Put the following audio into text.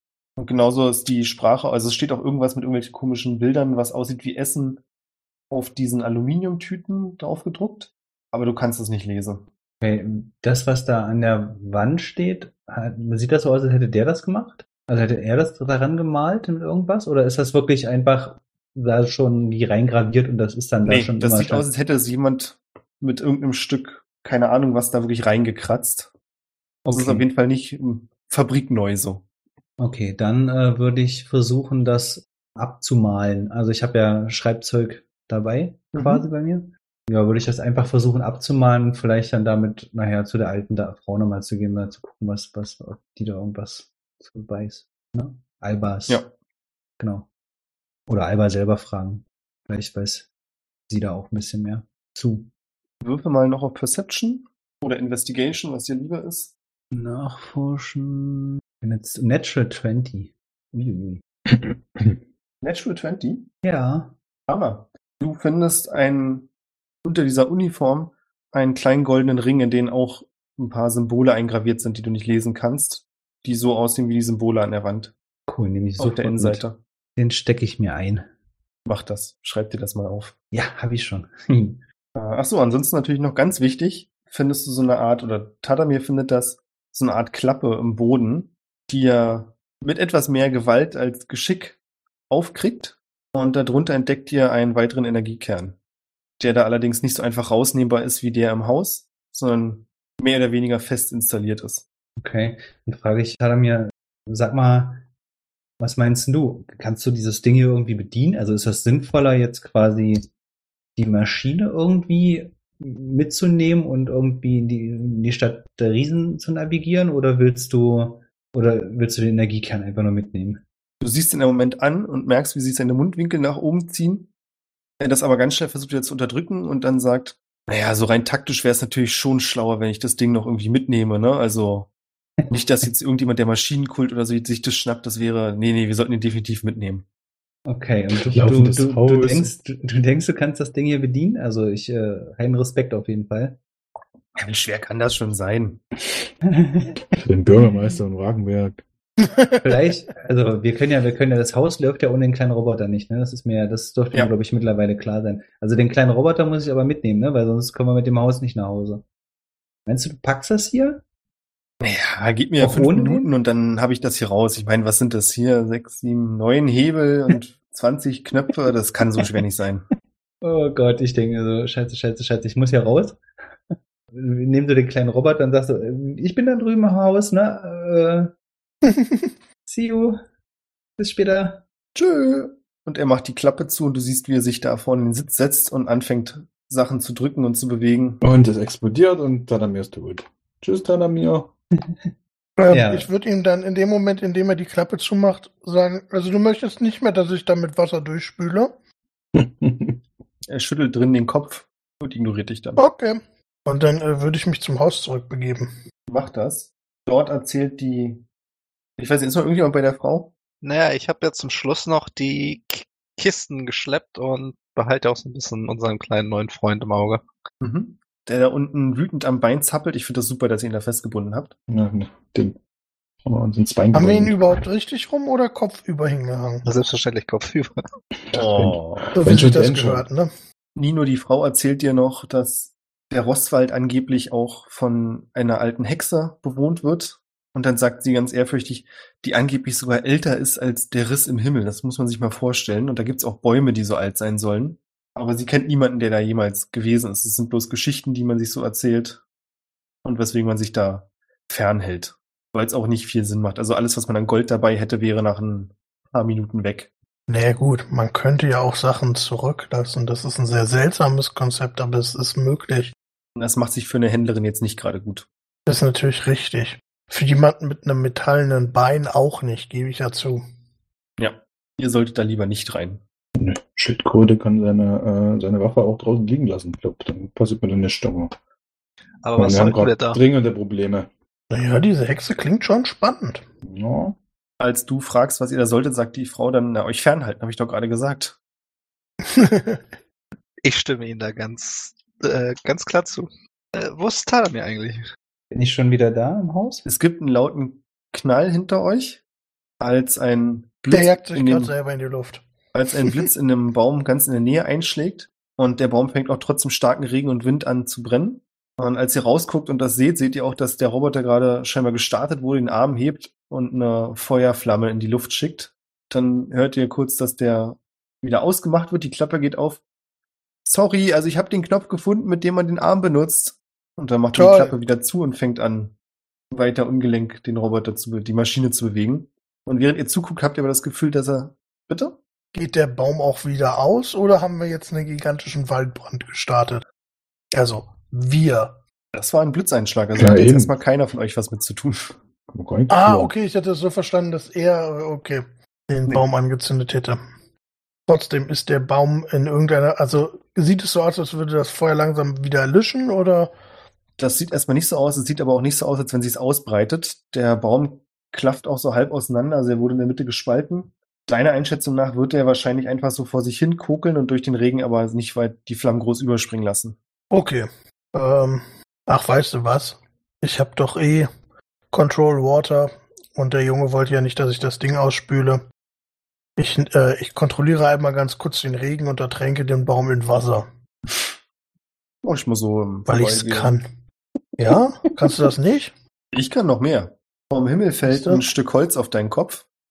Und genauso ist die Sprache, also es steht auch irgendwas mit irgendwelchen komischen Bildern, was aussieht wie Essen auf diesen Aluminiumtüten drauf gedruckt. Aber du kannst es nicht lesen. Okay, das, was da an der Wand steht, hat- sieht das so aus, als hätte der das gemacht? Also hätte er das daran gemalt mit irgendwas? Oder ist das wirklich einfach da schon wie reingraviert und das ist dann da Nee, schon das sieht aus, als hätte es jemand mit irgendeinem Stück, keine Ahnung, was da wirklich reingekratzt. Das ist Okay. auf jeden Fall nicht ähm, fabrikneu so. Okay, dann äh, würde ich versuchen, das abzumalen. Also ich habe ja Schreibzeug dabei Mhm. quasi bei mir. Ja, würde ich das einfach versuchen abzumalen und vielleicht dann damit nachher zu der alten da Frau nochmal zu gehen, mal zu gucken, was, was, ob die da irgendwas zu weiß. Ne? Albas. Ja. Genau. Oder Alba selber fragen. Vielleicht weiß sie da auch ein bisschen mehr zu. Würfe mal noch auf Perception oder Investigation, was dir lieber ist. Nachforschen. Jetzt Natural 20. Uiuiui. Natural 20. Ja. Aber du findest ein, unter dieser Uniform einen kleinen goldenen Ring, in den auch ein paar Symbole eingraviert sind, die du nicht lesen kannst, die so aussehen wie die Symbole an der Wand Cool, nehme ich auf der sofort mit. Innenseite. Den stecke ich mir ein. Mach das. Schreib dir das mal auf. Ja, habe ich schon. Äh, Ach so, ansonsten natürlich noch ganz wichtig, findest du so eine Art, oder Tadamir findet das, so eine Art Klappe im Boden, die er mit etwas mehr Gewalt als Geschick aufkriegt. Und darunter entdeckt ihr einen weiteren Energiekern, der da allerdings nicht so einfach rausnehmbar ist wie der im Haus, sondern mehr oder weniger fest installiert ist. Okay, dann frage ich Talamir, sag mal, was meinst du? Kannst du dieses Ding hier irgendwie bedienen? Also ist das sinnvoller, jetzt quasi die Maschine irgendwie mitzunehmen und irgendwie in die, in die Stadt der Riesen zu navigieren? Oder willst du, oder willst du den Energiekern einfach nur mitnehmen? Du siehst ihn im Moment an und merkst, wie sich seine Mundwinkel nach oben ziehen. Er das aber ganz schnell versucht wieder zu unterdrücken und dann sagt, naja, so rein taktisch wäre es natürlich schon schlauer, wenn ich das Ding noch irgendwie mitnehme, ne? Also nicht, dass jetzt irgendjemand der Maschinenkult oder so sich das schnappt, das wäre, nee, nee, wir sollten ihn definitiv mitnehmen. Okay, und du, du, du, du, Haus. denkst, du, du denkst, du kannst das Ding hier bedienen? Also ich, äh, einen Respekt auf jeden Fall. Ja, wie schwer kann das schon sein? Für den Bürgermeister in Ragenberg. Vielleicht, also wir können ja, wir können ja, das Haus läuft ja ohne den kleinen Roboter nicht, ne? Das ist mir, das dürfte Ja. mir, glaube ich, mittlerweile klar sein. Also den kleinen Roboter muss ich aber mitnehmen, ne? Weil sonst kommen wir mit dem Haus nicht nach Hause. Meinst du, du packst das hier? Ja, gib mir Auch fünf ohne Minuten und dann habe ich das hier raus. Ich meine, was sind das hier? Sechs, sieben, neun Hebel und 20 Knöpfe? Das kann so schwer nicht sein. Oh Gott, ich denke so, scheiße, scheiße, scheiße, ich muss hier raus. Nimm du den kleinen Roboter und sagst so, äh, ich bin da drüben im Haus, ne? Äh, see you. Bis später. Tschö. Und er macht die Klappe zu und du siehst, wie er sich da vorne in den Sitz setzt und anfängt, Sachen zu drücken und zu bewegen. Und es explodiert und Tadamir ist tot. Tschüss, Tadamir. Ähm, Ja. Ich würde ihm dann in dem Moment, in dem er die Klappe zumacht, sagen, also du möchtest nicht mehr, dass ich da mit Wasser durchspüle. Er schüttelt drin den Kopf und ignoriert dich dann. Okay. Und dann äh, würde ich mich zum Haus zurückbegeben. Macht das. Dort erzählt die, ich weiß nicht, ist noch irgendjemand bei der Frau? Naja, ich habe ja zum Schluss noch die K Kisten geschleppt und behalte auch so ein bisschen unseren kleinen neuen Freund im Auge. Mhm. Der da unten wütend am Bein zappelt. Ich finde das super, dass ihr ihn da festgebunden habt. ja, den haben wir uns ins Bein Haben wir ihn überhaupt richtig rum oder kopfüber hingehangen? Selbstverständlich kopfüber. Oh. So Wenn wie sich das denn schon. gehört, ne? Nino, die Frau, erzählt dir noch, dass der Rostwald angeblich auch von einer alten Hexe bewohnt wird. Und dann sagt sie ganz ehrfürchtig, die angeblich sogar älter ist als der Riss im Himmel. Das muss man sich mal vorstellen. Und da gibt's auch Bäume, die so alt sein sollen. Aber sie kennt niemanden, der da jemals gewesen ist. Es sind bloß Geschichten, die man sich so erzählt. Und weswegen man sich da fernhält. Weil es auch nicht viel Sinn macht. Also alles, was man an Gold dabei hätte, wäre nach ein paar Minuten weg. Naja gut, man könnte ja auch Sachen zurücklassen. Das ist ein sehr seltsames Konzept, aber es ist möglich. Das macht sich für eine Händlerin jetzt nicht gerade gut. Das ist natürlich richtig. Für jemanden mit einem metallenen Bein auch nicht, gebe ich ja zu. Ja, ihr solltet da lieber nicht rein. Eine Schildkröte kann seine, äh, seine Waffe auch draußen liegen lassen. Ich glaube, dann passiert mir dann nichts. Aber Aber wir was haben wir gerade da? dringende Probleme. Naja, diese Hexe klingt schon spannend. Ja, Als du fragst, was ihr da solltet, sagt die Frau dann, na, euch fernhalten, habe ich doch gerade gesagt. Ich stimme Ihnen da ganz, äh, ganz klar zu. Äh, wo ist Tadamir eigentlich? Bin ich schon wieder da im Haus? Es gibt einen lauten Knall hinter euch, als ein Der Blitz, jagt sich in selber in die Luft. als ein Blitz in einem Baum ganz in der Nähe einschlägt und der Baum fängt auch trotzdem starken Regen und Wind an zu brennen. Und als ihr rausguckt und das seht, seht ihr auch, dass der Roboter gerade scheinbar gestartet wurde, den Arm hebt und eine Feuerflamme in die Luft schickt. Dann hört ihr kurz, dass der wieder ausgemacht wird, die Klappe geht auf. Sorry, also ich habe den Knopf gefunden, mit dem man den Arm benutzt. Und dann macht er die. Klappe wieder zu und fängt an, weiter ungelenk den Roboter zu, be- die Maschine zu bewegen. Und während ihr zuguckt, habt ihr aber das Gefühl, dass er, bitte? Geht der Baum auch wieder aus oder haben wir jetzt einen gigantischen Waldbrand gestartet? Also, wir. Das war ein Blitzeinschlag, also Ja, hat jetzt erstmal keiner von euch was mit zu tun. Ah, okay, ich hatte es so verstanden, dass er, okay, den Nee. Baum angezündet hätte. Trotzdem ist der Baum in irgendeiner, also sieht es so aus, als würde das Feuer langsam wieder erlischen oder? Das sieht erstmal nicht so aus, es sieht aber auch nicht so aus, als wenn sie es ausbreitet. Der Baum klafft auch so halb auseinander, also er wurde in der Mitte gespalten. Deiner Einschätzung nach wird er wahrscheinlich einfach so vor sich hin kokeln und durch den Regen aber nicht weit die Flammen groß überspringen lassen. Okay. Ähm, ach, weißt du was? Ich hab doch eh Control Water und der Junge wollte ja nicht, dass ich das Ding ausspüle. Ich, äh, ich kontrolliere einmal ganz kurz den Regen und ertränke den Baum in Wasser, Oh, ich muss so im weil ich es kann. Ja? Kannst du das nicht? Ich kann noch mehr. Vom Himmel fällt ein Stück Holz auf deinen Kopf